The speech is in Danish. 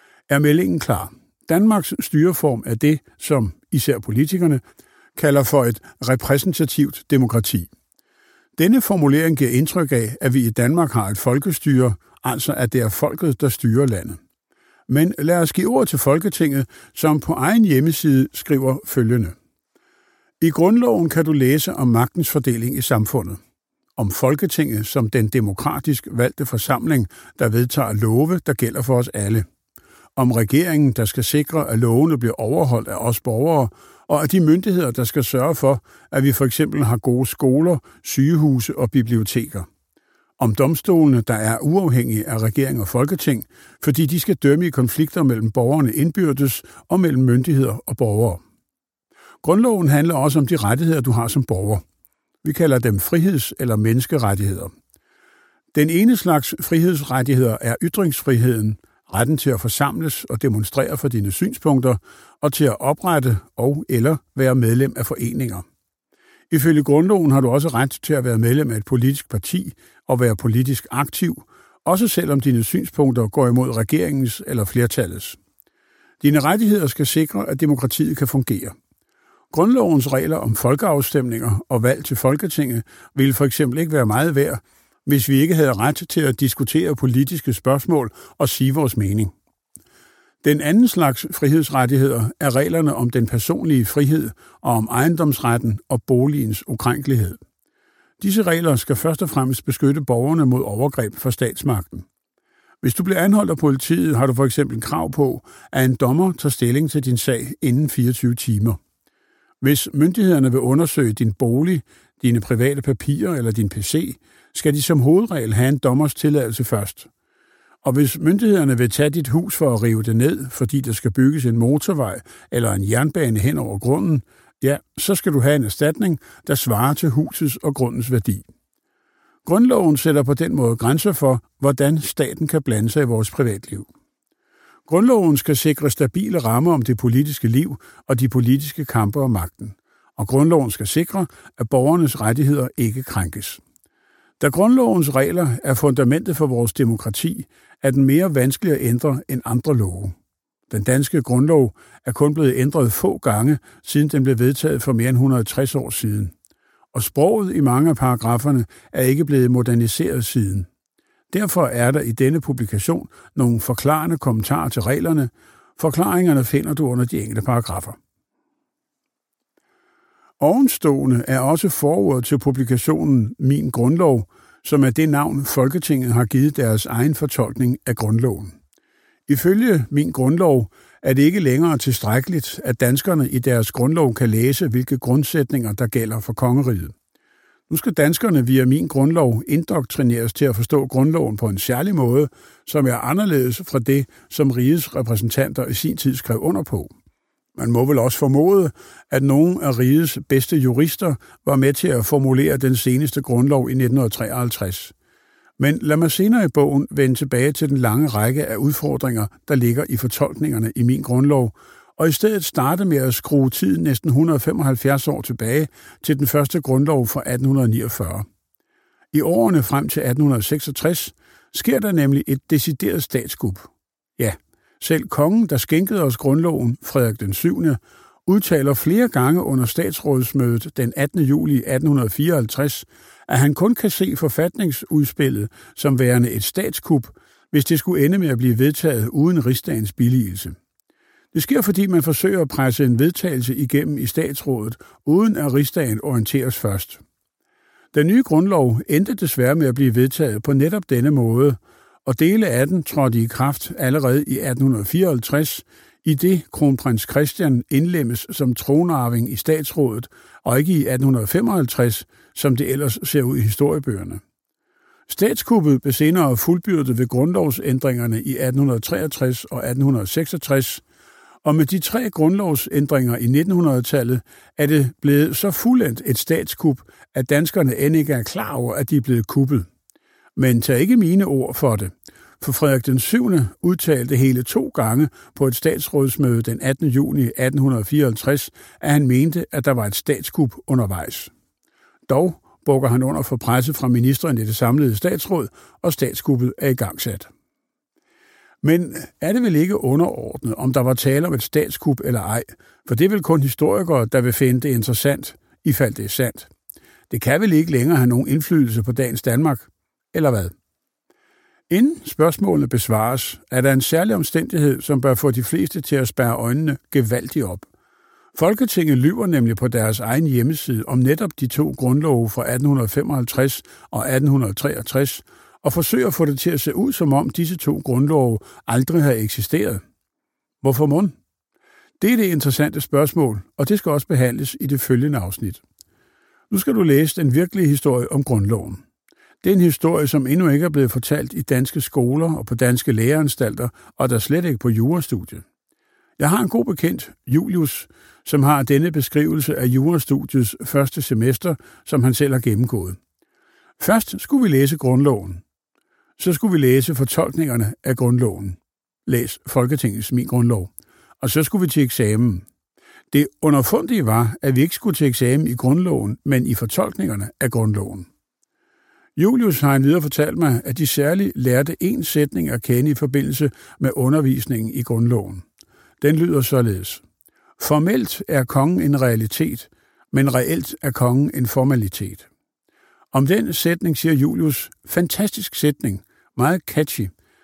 er meldingen klar. Danmarks styreform er det, som især politikerne kalder for et repræsentativt demokrati. Denne formulering giver indtryk af, at vi i Danmark har et folkestyre, altså at det er folket, der styrer landet. Men lad os give ord til Folketinget, som på egen hjemmeside skriver følgende. I grundloven kan du læse om magtens fordeling i samfundet. Om Folketinget som den demokratisk valgte forsamling, der vedtager love, der gælder for os alle. Om regeringen, der skal sikre, at lovene bliver overholdt af os borgere, og af de myndigheder, der skal sørge for, at vi for eksempel har gode skoler, sygehuse og biblioteker. Om domstolene, der er uafhængige af regering og folketing, fordi de skal dømme i konflikter mellem borgerne indbyrdes og mellem myndigheder og borgere. Grundloven handler også om de rettigheder, du har som borger. Vi kalder dem friheds- eller menneskerettigheder. Den ene slags frihedsrettigheder er ytringsfriheden, retten til at forsamles og demonstrere for dine synspunkter, og til at oprette og eller være medlem af foreninger. Ifølge grundloven har du også ret til at være medlem af et politisk parti og være politisk aktiv, også selvom dine synspunkter går imod regeringens eller flertallets. Dine rettigheder skal sikre, at demokratiet kan fungere. Grundlovens regler om folkeafstemninger og valg til Folketinget ville for eksempel ikke være meget værd, hvis vi ikke havde ret til at diskutere politiske spørgsmål og sige vores mening. Den anden slags frihedsrettigheder er reglerne om den personlige frihed og om ejendomsretten og boligens ukrænkelighed. Disse regler skal først og fremmest beskytte borgerne mod overgreb fra statsmagten. Hvis du bliver anholdt af politiet, har du for eksempel krav på, at en dommer tager stilling til din sag inden 24 timer. Hvis myndighederne vil undersøge din bolig, dine private papirer eller din PC, skal de som hovedregel have en dommers tilladelse først. Og hvis myndighederne vil tage dit hus for at rive det ned, fordi der skal bygges en motorvej eller en jernbane hen over grunden, ja, så skal du have en erstatning, der svarer til husets og grundens værdi. Grundloven sætter på den måde grænser for, hvordan staten kan blande sig i vores privatliv. Grundloven skal sikre stabile rammer om det politiske liv og de politiske kampe om magten. Og grundloven skal sikre, at borgernes rettigheder ikke krænkes. Da grundlovens regler er fundamentet for vores demokrati, er den mere vanskelig at ændre end andre love. Den danske grundlov er kun blevet ændret få gange, siden den blev vedtaget for mere end 160 år siden. Og sproget i mange af paragraferne er ikke blevet moderniseret siden. Derfor er der i denne publikation nogle forklarende kommentarer til reglerne. Forklaringerne finder du under de enkelte paragrafer. Ovenstående er også forordet til publikationen Min Grundlov, som er det navn, Folketinget har givet deres egen fortolkning af grundloven. Ifølge min grundlov er det ikke længere tilstrækkeligt, at danskerne i deres grundlov kan læse, hvilke grundsætninger, der gælder for kongeriget. Nu skal danskerne via min grundlov indoktrineres til at forstå grundloven på en særlig måde, som er anderledes fra det, som rigets repræsentanter i sin tid skrev under på. Man må vel også formode, at nogle af rigets bedste jurister var med til at formulere den seneste grundlov i 1953. Men lad mig senere i bogen vende tilbage til den lange række af udfordringer, der ligger i fortolkningerne i min grundlov, og i stedet starte med at skrue tiden næsten 175 år tilbage til den første grundlov fra 1849. I årene frem til 1866 sker der nemlig et decideret statskup. Ja, selv kongen, der skænkede os grundloven, Frederik den 7., udtaler flere gange under statsrådsmødet den 18. juli 1854, at han kun kan se forfatningsudspillet som værende et statskup, hvis det skulle ende med at blive vedtaget uden rigsdagens billigelse. Det sker, fordi man forsøger at presse en vedtagelse igennem i statsrådet, uden at rigsdagen orienteres først. Den nye grundlov endte desværre med at blive vedtaget på netop denne måde, og dele af den trådte i kraft allerede i 1854, i det kronprins Christian indlemmes som tronarving i statsrådet, og ikke i 1855, som det ellers ser ud i historiebøgerne. Statskuppet blev senere fuldbyrdet ved grundlovsændringerne i 1863 og 1866, og med de tre grundlovsændringer i 1900-tallet er det blevet så fuldendt et statskup, at danskerne end ikke er klar over, at de er blevet kuppet. Men tag ikke mine ord for det, for Frederik den 7. udtalte hele to gange på et statsrådsmøde den 18. juni 1854, at han mente, at der var et statskup undervejs. Dog bukker han under for presse fra ministeren i det samlede statsråd, og statskuppet er i gang sat. Men er det vel ikke underordnet, om der var tale om et statskup eller ej? For det er vel kun historikere, der vil finde det interessant, ifald det er sandt. Det kan vel ikke længere have nogen indflydelse på dagens Danmark, eller hvad? Inden spørgsmålene besvares, er der en særlig omstændighed, som bør få de fleste til at spærre øjnene gevaldigt op. Folketinget lyver nemlig på deres egen hjemmeside om netop de to grundlove fra 1855 og 1863, og forsøger at få det til at se ud, som om disse to grundlove aldrig har eksisteret. Hvorfor mund? Det er det interessante spørgsmål, og det skal også behandles i det følgende afsnit. Nu skal du læse den virkelige historie om grundloven. Det er en historie, som endnu ikke er blevet fortalt i danske skoler og på danske læreanstalter, og der slet ikke på jurastudiet. Jeg har en god bekendt, Julius, som har denne beskrivelse af jurastudiets første semester, som han selv har gennemgået. Først skulle vi læse grundloven. Så skulle vi læse fortolkningerne af grundloven. Læs Folketingets Min Grundlov. Og så skulle vi til eksamen. Det underfundige var, at vi ikke skulle til eksamen i grundloven, men i fortolkningerne af grundloven. Julius har endvidere fortalt mig, at de særligt lærte en sætning at kende i forbindelse med undervisningen i grundloven. Den lyder således. Formelt er kongen en realitet, men reelt er kongen en formalitet. Om den sætning siger Julius, fantastisk sætning, meget catchy,